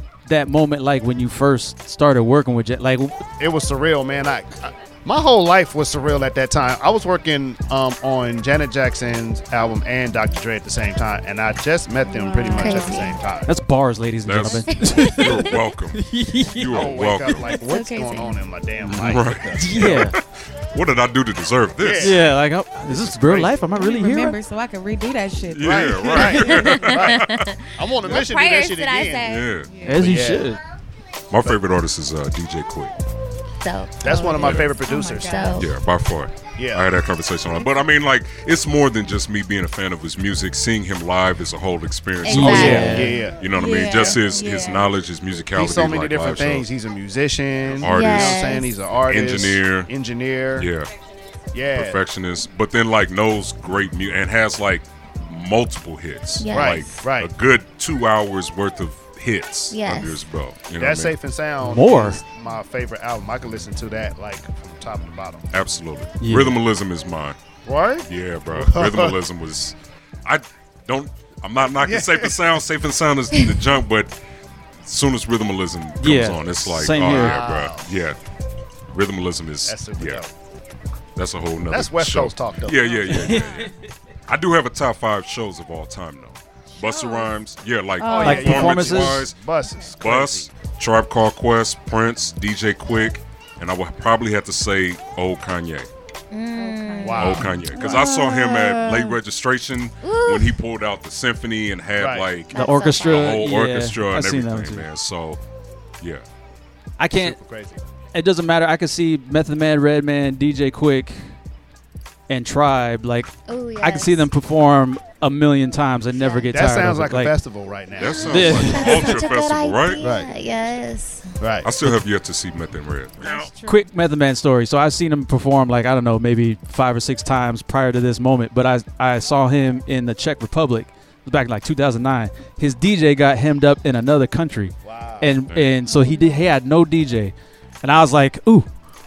that moment like when you first started working with Janet? Like, It was surreal, man. I, I my whole life was surreal at that time. I was working um, on Janet Jackson's album and Dr. Dre at the same time, and I just met them pretty much at the Crazy. same time. that's bars, ladies and gentlemen. You're welcome. You I are would wake welcome. up like, what's going on in my damn life? Right. Yeah. what did I do to deserve this? yeah, like, oh, is this real life? Am I really here? remember so I can redo that shit. Yeah, right. Right. I'm on a What mission to do that prayers shit did I again. Yeah. As you Yeah. should. My favorite artist is uh, DJ Quick. So That's one of my Yeah. favorite producers. Yeah, by far. Oh. Yeah. I had that conversation a lot. But I mean, like, it's more than just me being a fan of his music. Seeing him live is a whole experience. Exactly. Oh, also. yeah, yeah, yeah. You know what I Yeah. mean? Just his, his knowledge, his musicality. He's so many like, live different things. shows. He's a musician. Artist. You know what I'm saying? He's an artist. Engineer. Engineer. Yeah. Yeah. Perfectionist. But then, like, knows great music and has, like, multiple hits. Yes. Right, Like, right. a good two hours worth of hits Yes. under his belt. You know That's what I mean? safe and sound. More. is my favorite album. I can listen to that like from top to bottom. Absolutely. Yeah. Rhythmalism is mine. What? Yeah, bro. Rhythmalism was. I don't. I'm not knocking Yeah. Safe and Sound. Safe and Sound is the jump, but as soon as Rhythmalism comes Yeah. on, it's like, Same oh, here. yeah, bro. Yeah. Rhythmalism is. That's super yeah. That's a whole nother That's West show. Coast talk, though. Yeah, yeah, yeah. yeah, yeah. I do have a top five shows of all time, though. Buster Rhymes, yeah, like, Oh, Like yeah, yeah. performance-wise, Buses. Bus, Tribe Called Quest, Prince, DJ Quick, and I would probably have to say old Kanye. Mm. Wow. Old Kanye. Because I saw him at late registration when he pulled out the symphony and had Right. like The That's orchestra, the whole yeah. orchestra I've and seen that one, everything, man. So, yeah. I can't. Super crazy. It doesn't matter. I could see Method Man, Redman, DJ Quick, and Tribe. Like Ooh, I could see them perform a million times and never get That tired. sounds of it. like a festival right now. That sounds Yeah. like an That is ultra such a good festival, right? idea. Right. Yes. Right. I still have yet to see Meth and Red. Now, quick Method Man story. So I've seen him perform like I don't know, maybe five or six times prior to this moment. But I I saw him in the Czech Republic It was back in like 2009. His DJ got hemmed up in another country, and and so he did. He had no DJ, and I was like, ooh,